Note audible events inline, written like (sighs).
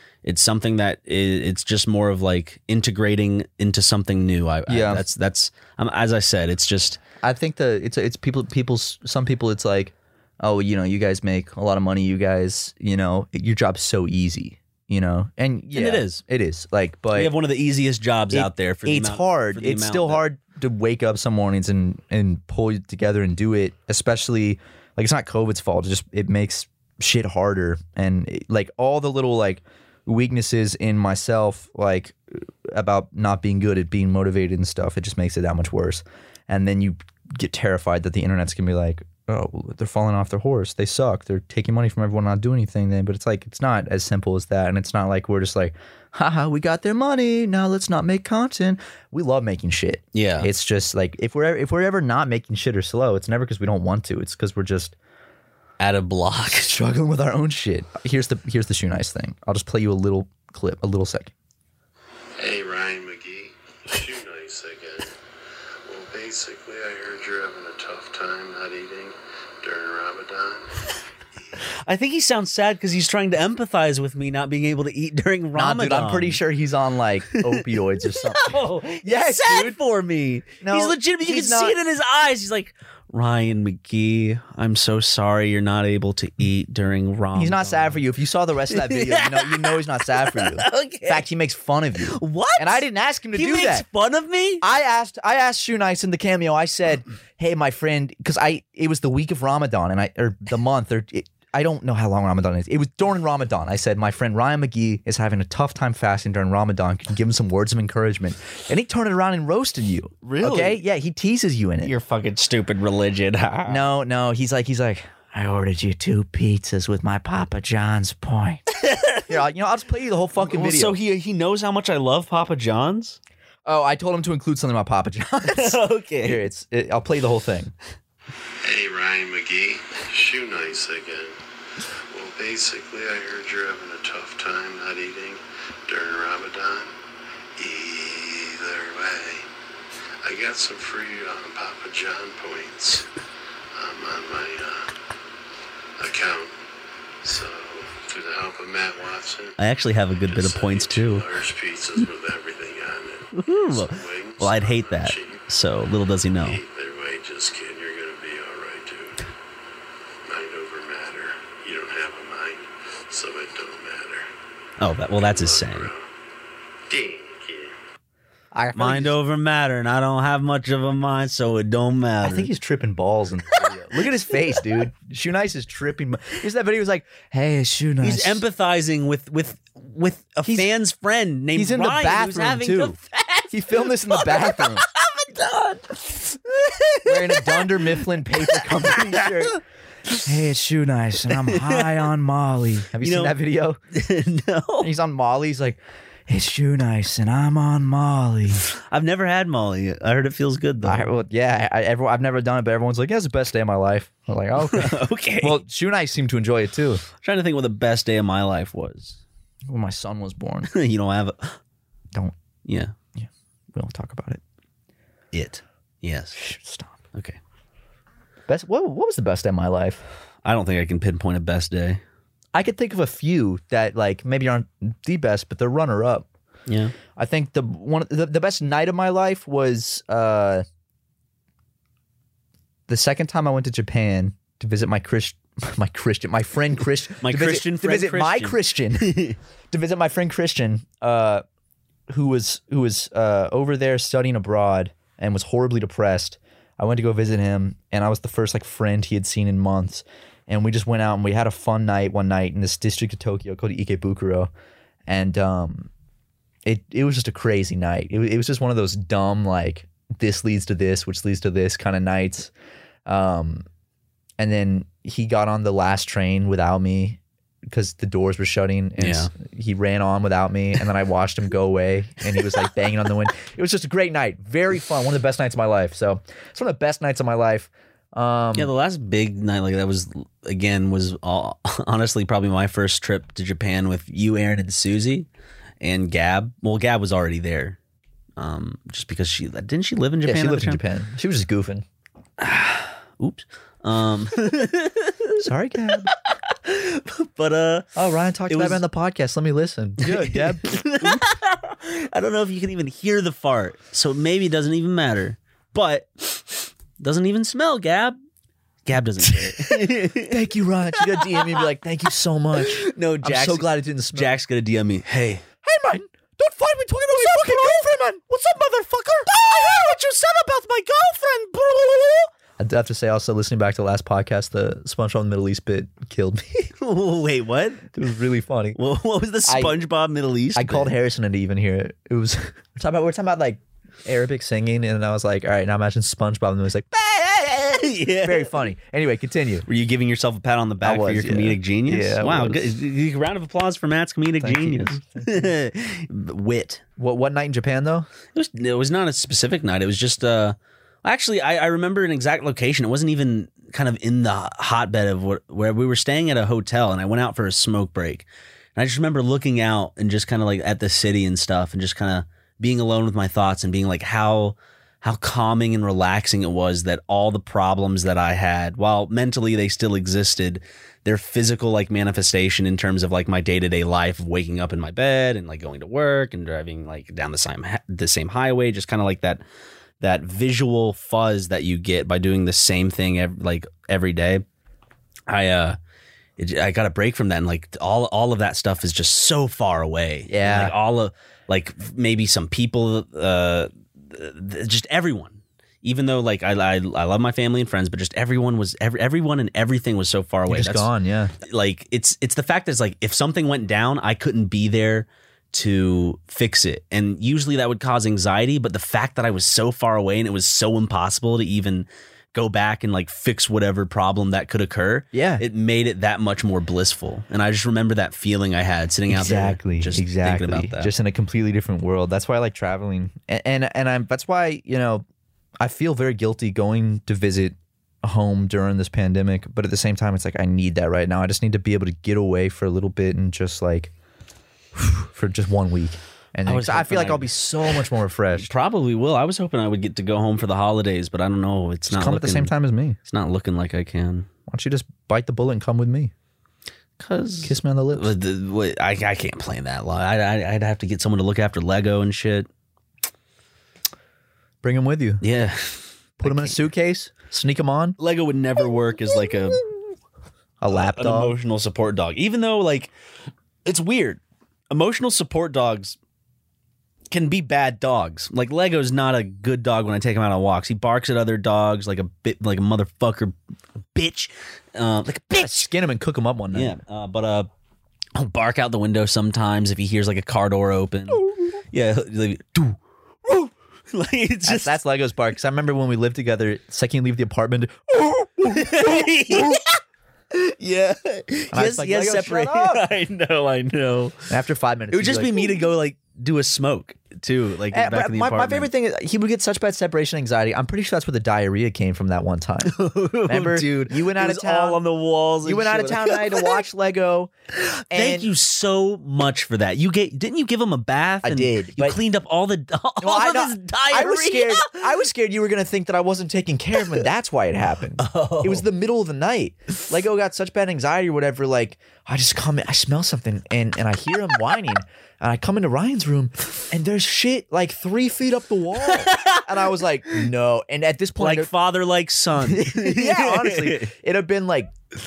it's something that i it's just more of like integrating into something new i, I- Yeah. that's that's um, as i said it's just I think the it's it's people people's some people it's like, oh, you know, you guys make a lot of money. You guys, you know, your job's so easy, you know, and yeah, it is. it is like, but we have one of the easiest jobs it- out there for the it's amount- hard. for the It's amount still that- hard to wake up some mornings and and pull it together and do it. Especially like it's not COVID's fault. It just it makes shit harder and it- like all the little like weaknesses in myself like about not being good at being motivated and stuff. It just makes it that much worse. And then you get terrified that the internet's gonna be like. Oh, well, they're falling off their horse. They suck. They're taking money from everyone, not doing anything. Then, but it's like it's not as simple as that, and it's not like we're just like, haha, we got their money. Now let's not make content. We love making shit. yeah It's just like if we're if we're ever not making shit or slow, it's never because we don't want to. It's because we're just at a block (laughs) struggling with our own shit. Here's the here's the shoe nice thing. I'll just play you a little clip, a little second. Hey, Ryan McGee. Shoe nice again. Well, basically, I heard you're having a tough time not eating during Ramadan. i think he sounds sad because he's trying to empathize with me not being able to eat during Nah, ramadan dude, I'm pretty sure he's (laughs) on like opioids or something. Oh, (laughs) Yes, yes, sad dude. for me. No, he's legitimate. You he's can not- see it in his eyes. He's like, Ryan McGee, I'm so sorry you're not able to eat during Ramadan. He's not sad for you. If you saw the rest of that video, you know you know he's not sad (laughs) for you. Okay. In fact, he makes fun of you. What? And I didn't ask him to He do makes that. fun of me. I asked I asked Shoe Nice in the cameo. (clears throat) I said, "Hey, my friend, because I it was the week of Ramadan and I or the month or it, I don't know how long Ramadan is. It was during Ramadan. I said my friend Ryan McGee is having a tough time fasting during Ramadan. Can you give him some words of encouragement?" And he turned it around and roasted you. Really? Okay. Yeah, he teases you in it. Your fucking stupid (laughs) religion. no. no, no. He's like he's like. I ordered you two pizzas with my Papa (laughs) John's point. Here, I'll- you know, I'll just play you the whole fucking video. so he he knows how much I love Papa John's. oh, I told him to include something about Papa (laughs) John's. okay. Here, it's. It, I'll play the whole thing. Hey, Ryan McGee. Shoe nice again. Well, basically, I heard you're having a tough time not eating during Ramadan. Either way, I got some free um, Papa John points um, on my uh, account. So, through the help of Matt Watson. I actually have a good bit of Send you points two too. Large pizzas with everything on it. Ooh. Some wings, Well, I'd hate some that. cheese. So little does he know. Either way, just kidding. You're gonna be all right, dude. Mind over matter. You don't have a mind, so it don't matter. Oh, that, well, that's his saying. Ding. kid. I feel like Mind he's- over matter, and I don't have much of a mind, so it don't matter. I think he's tripping balls in the video. Look at his face, dude. Shoe Nice is tripping. Here's that video. He was like, "Hey, Shoe Nice." He's empathizing with with with a He's- fan's friend named he's in the Ryan who's bathroom, having too. the (laughs) fast He filmed this in the bathroom wearing a Dunder Mifflin paper company (laughs) shirt. Hey, it's Shoe Nice, and I'm high on Molly. Have You you, seen know- (laughs) that video? no. He's on Molly. He's like, It's shoe nice, and I'm on Molly. I've never had Molly. I (laughs) heard it feels good though. (laughs) I, well, yeah, I, every, I've never done it, but everyone's like, yeah, it's the best day of my life. I'm like, oh, okay. okay. Well, (laughs) well, shoe nice seem to enjoy it too. I'm trying to think what the best day of my life was. (laughs) When my son was born, you don't (gasps) have don't yeah. we don't talk about it. It. Yes. Stop. Okay. Best. What, what was the best day of my life? I don't think I can pinpoint a best day. I could think of a few that like maybe aren't the best, but they're runner up. (laughs) Yeah. I think the one the, the best night of my life was uh the second time I went to Japan to visit my Chris (laughs) my Christian my friend Chris (laughs) My to visit- Christian to friend visit my Christian (laughs) to visit my friend Christian uh who was who was uh over there studying abroad and was horribly depressed. I went to go visit him and I was the first like friend he had seen in months and we just went out and we had a fun night one night in this district of Tokyo called Ikebukuro and um it it was just a crazy night. It, wa- it was just one of those dumb like this leads to this, which leads to this kind of nights. Um, and then he got on the last train without me because the doors were shutting, and s- he ran on without me. And then I watched him go away, and he was like banging on the window. It was just a great night, very fun, one of the best nights of my life. So it's one of the best nights of my life. Um, Yeah, the last big night like that was again was all, (laughs) honestly probably my first trip to Japan with you, Aaron, and Susie, and Gab. Well, Gab was already there, um, just because she didn't she live in yeah, Japan. she at lived the in time? Japan. She was just goofing. Oops. Um, (laughs) Sorry, Gab. but uh, Oh, Ryan talked It about was- it on the podcast. Let (laughs) me listen. Good, Gab. I don't know if you can even hear the fart, so maybe it doesn't even matter. But doesn't even smell, Gab. Gab doesn't. (laughs) Care. (laughs) Thank you, Ryan. She got DM me and be like, "Thank you so much." no, I'm Jack's so glad it didn't smell. Jack's gonna DM me. Hey, Hey, man, don't fight me talking about my fucking girlfriend, man. What's up, motherfucker? Oh, I heard what you said about my girlfriend. I have to say, also listening back to the last podcast, the SpongeBob in the Middle East bit killed me. (laughs) (laughs) wait, what? it was really funny. Wha- What was the I- SpongeBob Middle East? I bit? called Harrison and to even hear it. It was (laughs) we're talking about we're talking about like Arabic singing, and I was like, all right, now imagine SpongeBob, and he was like, (laughs) (laughs) yeah. very funny. Anyway, continue. Were you giving yourself a pat on the back was, for your comedic yeah. genius? Yeah, I Wow. was. Good. Round of applause for Matt's comedic (laughs) genius. (laughs) Wit. What one night in Japan though? It was, it was not a specific night. It was just, uh, actually, I, I remember an exact location. It wasn't even kind of in the hotbed of what, where we were staying at a hotel, and I went out for a smoke break. And I just remember looking out and just kind of like at the city and stuff, and just kind of being alone with my thoughts and being like, how. How calming and relaxing it was that all the problems that I had, while mentally they still existed, their physical like manifestation in terms of like my day-to-day life of waking up in my bed and like going to work and driving like down the same the same highway just kind of like that that visual fuzz that you get by doing the same thing ev- like every day i uh it, i got a break from that and like all all of that stuff is just so far away Yeah. like all of like maybe some people uh th- th- just everyone even though like I, I I love my family and friends, but just everyone was every, everyone and everything was so far away. Just That's- gone, yeah. like it's it's the fact that it's like if something went down, I couldn't be there to fix it. And usually that would cause anxiety, but the fact that I was so far away and it was so impossible to even go back and like fix whatever problem that could occur, Yeah. it made it that much more blissful. And I just remember that feeling I had sitting out exactly there just exactly thinking about that. just in a completely different world that's why i like traveling and, and and i'm that's why you know i feel very guilty going to visit home during this pandemic but at the same time it's like i need that right now i just need to be able to get away for a little bit and just like (sighs) for just one week and I then, was 'cause I, hoping feel like I- i'll be so much more refreshed Probably will. I was hoping I would get to go home for the holidays, but I don't know. It's (laughs) not come at the same looking- time as me It's not looking like I can. why don't you just bite the bullet and come with me Cause kiss me on the lips But the- what- I, I can't play that long. I, I, I'd have to get someone to look after Lego and shit. bring them with you Yeah, (laughs) put them in a suitcase sneak them on Lego would never work as like a a an lapdog emotional support dog. Even though like it's weird, emotional support dogs can be bad dogs. Like Lego's not a good dog when I take him out on walks. He barks at other dogs like a bit like a motherfucker, bitch, uh, like a bitch. skin them and cook them up one night Yeah, uh, but uh, he'll bark out the window sometimes if he hears like a car door open. yeah, he'll- he'll be, "Doo, woo." (laughs) like it's That's, just that's Lego's bark. Because I remember when we lived together, second you leave the apartment, (laughs) yeah. I was Yes, like, yes, Lego, shut separate. (laughs) up. I know, I know. and after five minutes, It would he'd just be like, me to go like do a smoke too, like Eh, back but in the my, my apartment. (laughs) favorite thing is he would get such bad separation anxiety. I'm pretty sure that's where the diarrhea came from that (laughs) one time. Remember, Oh, dude, you went it out of was town. all on the walls. you and went out shit. of town and I had to (laughs) watch Lego. (laughs) Thank and- you so much for that. You get didn't you give him a bath? I and did, You but- cleaned up all the (laughs) all No, I, of know- his diarrhea. I was scared. (laughs) I was scared you were gonna think that I wasn't taking care of him, and that's why (laughs) it happened. Oh. It was the middle of the night. Lego got such bad anxiety or whatever. Like I just come, in, I smell something, and and I hear him whining, and I come into Ryan's room, and there's shit like three feet up the wall, and I was like, no. And at this point, like father, like (laughs) son. (laughs) yeah, honestly, it had been like.